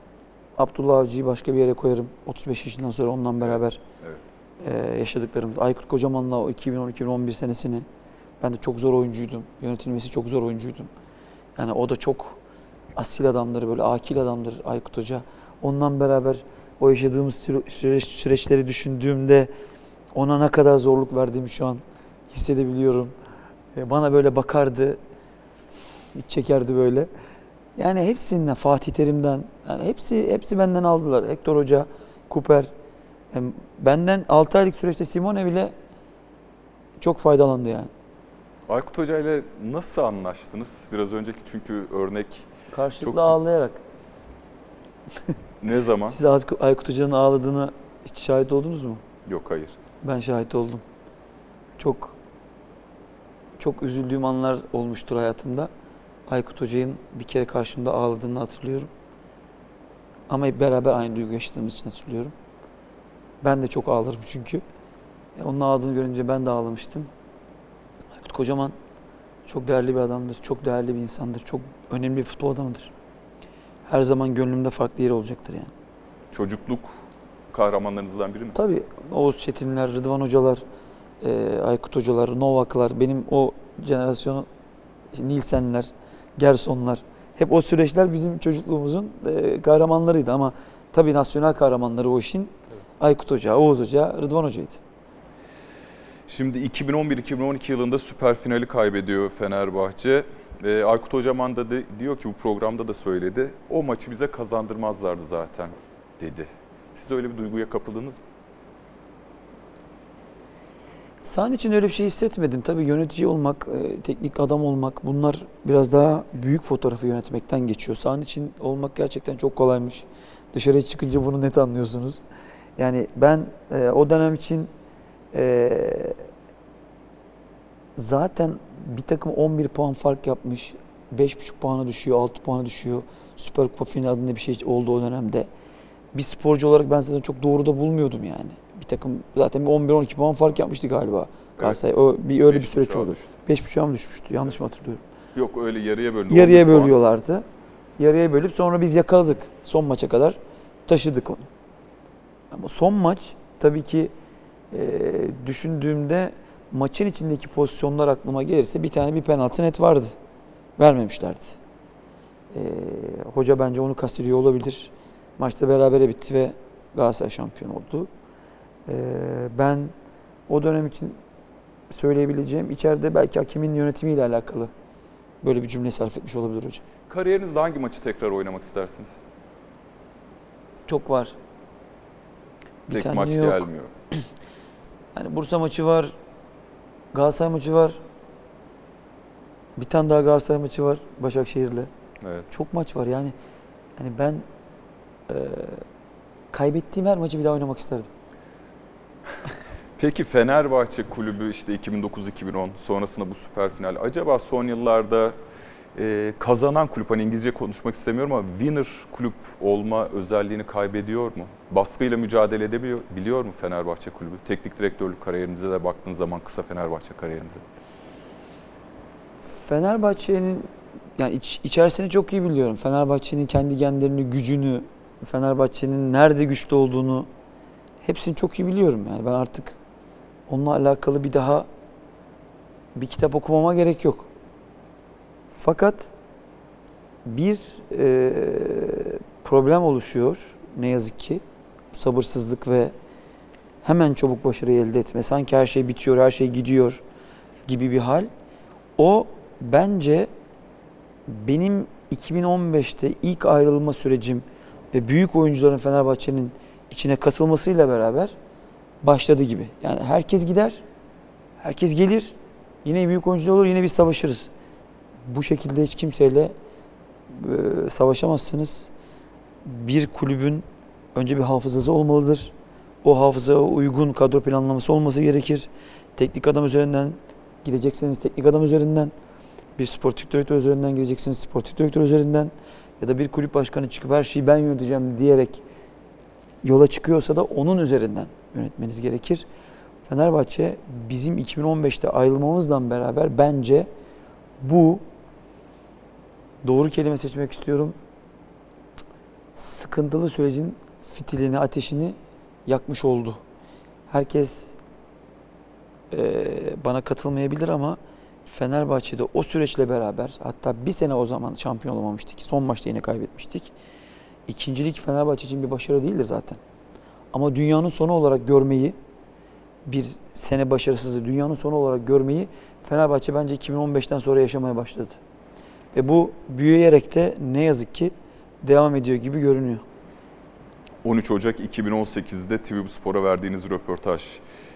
Abdullah Avcı'yı başka bir yere koyarım. 35 yaşından sonra ondan beraber Evet. eee, yaşadıklarımız. Aykut Kocaman'la o 2010-2011 senesini ben de çok zor oyuncuydum. Yönetilmesi çok zor oyuncuydum. Yani o da çok asil adamdır, böyle akil adamdır Aykut Hoca. Ondan beraber o yaşadığımız süre- süreç, süreçleri düşündüğümde ona ne kadar zorluk verdiğimi şu an hissedebiliyorum. E, Bana böyle bakardı, iç çekerdi böyle. Yani hepsinden Fatih Terim'den yani hepsi hepsi benden aldılar. Hector Hoca, Cooper. Hem benden 6 aylık süreçte Simone bile çok faydalandı yani. Aykut Hoca ile nasıl anlaştınız? Biraz önceki çünkü örnek Karşılıklı Çok- ağlayarak. ne zaman? Siz Aykut Hoca'nın ağladığına hiç şahit oldunuz mu? Yok hayır. Ben şahit oldum. Çok çok üzüldüğüm anlar olmuştur hayatımda. Aykut Hoca'nın bir kere karşımda ağladığını hatırlıyorum. Ama hep beraber aynı duygu yaşadığımız için hatırlıyorum. Ben de çok ağlarım çünkü. E, Onun ağladığını görünce ben de ağlamıştım. Kocaman çok değerli bir adamdır. Çok değerli bir insandır. Çok önemli bir futbol adamıdır. Her zaman gönlümde farklı yeri olacaktır yani. Çocukluk kahramanlarınızdan biri mi? Tabii Oğuz Çetinler, Rıdvan Hocalar, e, Aykut Hocalar, Novaklar, benim o jenerasyonu işte Nilsenler, Gersonlar. Hep o süreçler bizim çocukluğumuzun e, kahramanlarıydı ama tabii nasyonel kahramanları o işin Aykut Hoca, Oğuz Hoca, Rıdvan Hoca'ydı. Şimdi 2011-2012 yılında süper finali kaybediyor Fenerbahçe. Ee, Aykut Hocaman da de- diyor ki bu programda da söyledi. O maçı bize kazandırmazlardı zaten dedi. Siz öyle bir duyguya kapıldınız mı? Sahan için öyle bir şey hissetmedim. Tabii yönetici olmak, e, teknik adam olmak bunlar biraz daha büyük fotoğrafı yönetmekten geçiyor. Sahan için olmak gerçekten çok kolaymış. Dışarıya çıkınca bunu net anlıyorsunuz. Yani ben e, o dönem için e, zaten bir takım 11 puan fark yapmış. 5,5 puana düşüyor, 6 puana düşüyor. Süper Kupa finali adında bir şey oldu o dönemde. Bir sporcu olarak ben zaten çok doğru da bulmuyordum yani. Bir takım zaten bir 11-12 puan fark yapmıştı galiba Galatasaray. O bir öyle bir süreç oldu. düştü. 5.5'a mı düşmüştü? Yanlış mı hatırlıyorum? Yok öyle yarıya bölündü. Yarıya 11 puan. bölüyorlardı. Yarıya bölüp sonra biz yakaladık. Son maça kadar taşıdık onu. Ama son maç tabii ki e, düşündüğümde maçın içindeki pozisyonlar aklıma gelirse bir tane bir penaltı net vardı. Vermemişlerdi. E, hoca bence onu kastediyor olabilir. Maçta berabere bitti ve Galatasaray şampiyon oldu. E, ben o dönem için söyleyebileceğim içeride belki hakemin yönetimiyle alakalı böyle bir cümle sarf etmiş olabilir hocam. Kariyerinizde hangi maçı tekrar oynamak istersiniz? Çok var. Bir Tek maç yok. gelmiyor. Hani Bursa maçı var. Galatasaray maçı var. Bir tane daha Galatasaray maçı var Başakşehir'le. Evet. Çok maç var yani. Hani ben e, kaybettiğim her maçı bir daha oynamak isterdim. Peki Fenerbahçe kulübü işte 2009-2010 sonrasında bu süper final. Acaba son yıllarda e, kazanan kulüp hani İngilizce konuşmak istemiyorum ama winner kulüp olma özelliğini kaybediyor mu? Baskıyla mücadele edebiliyor biliyor mu Fenerbahçe kulübü? Teknik direktörlük kariyerinize de baktığınız zaman kısa Fenerbahçe kariyerinize. Fenerbahçe'nin yani iç, içerisini çok iyi biliyorum. Fenerbahçe'nin kendi genlerini, gücünü, Fenerbahçe'nin nerede güçlü olduğunu hepsini çok iyi biliyorum. Yani ben artık onunla alakalı bir daha bir kitap okumama gerek yok. Fakat bir e, problem oluşuyor ne yazık ki. Sabırsızlık ve hemen çabuk başarıyı elde etme. Sanki her şey bitiyor, her şey gidiyor gibi bir hal. O bence benim 2015'te ilk ayrılma sürecim ve büyük oyuncuların Fenerbahçe'nin içine katılmasıyla beraber başladı gibi. Yani herkes gider, herkes gelir, yine büyük oyuncu olur, yine biz savaşırız. Bu şekilde hiç kimseyle e, savaşamazsınız. Bir kulübün önce bir hafızası olmalıdır. O hafızaya uygun kadro planlaması olması gerekir. Teknik adam üzerinden gidecekseniz teknik adam üzerinden, bir sportif direktör üzerinden gideceksiniz sportif direktör üzerinden ya da bir kulüp başkanı çıkıp her şeyi ben yöneteceğim diyerek yola çıkıyorsa da onun üzerinden yönetmeniz gerekir. Fenerbahçe bizim 2015'te ayrılmamızla beraber bence bu doğru kelime seçmek istiyorum. Sıkıntılı sürecin fitilini, ateşini yakmış oldu. Herkes e, bana katılmayabilir ama Fenerbahçe'de o süreçle beraber hatta bir sene o zaman şampiyon olamamıştık. Son maçta yine kaybetmiştik. İkincilik Fenerbahçe için bir başarı değildir zaten. Ama dünyanın sonu olarak görmeyi bir sene başarısızlığı dünyanın sonu olarak görmeyi Fenerbahçe bence 2015'ten sonra yaşamaya başladı. Ve bu büyüyerek de ne yazık ki devam ediyor gibi görünüyor. 13 Ocak 2018'de TV Spor'a verdiğiniz röportaj.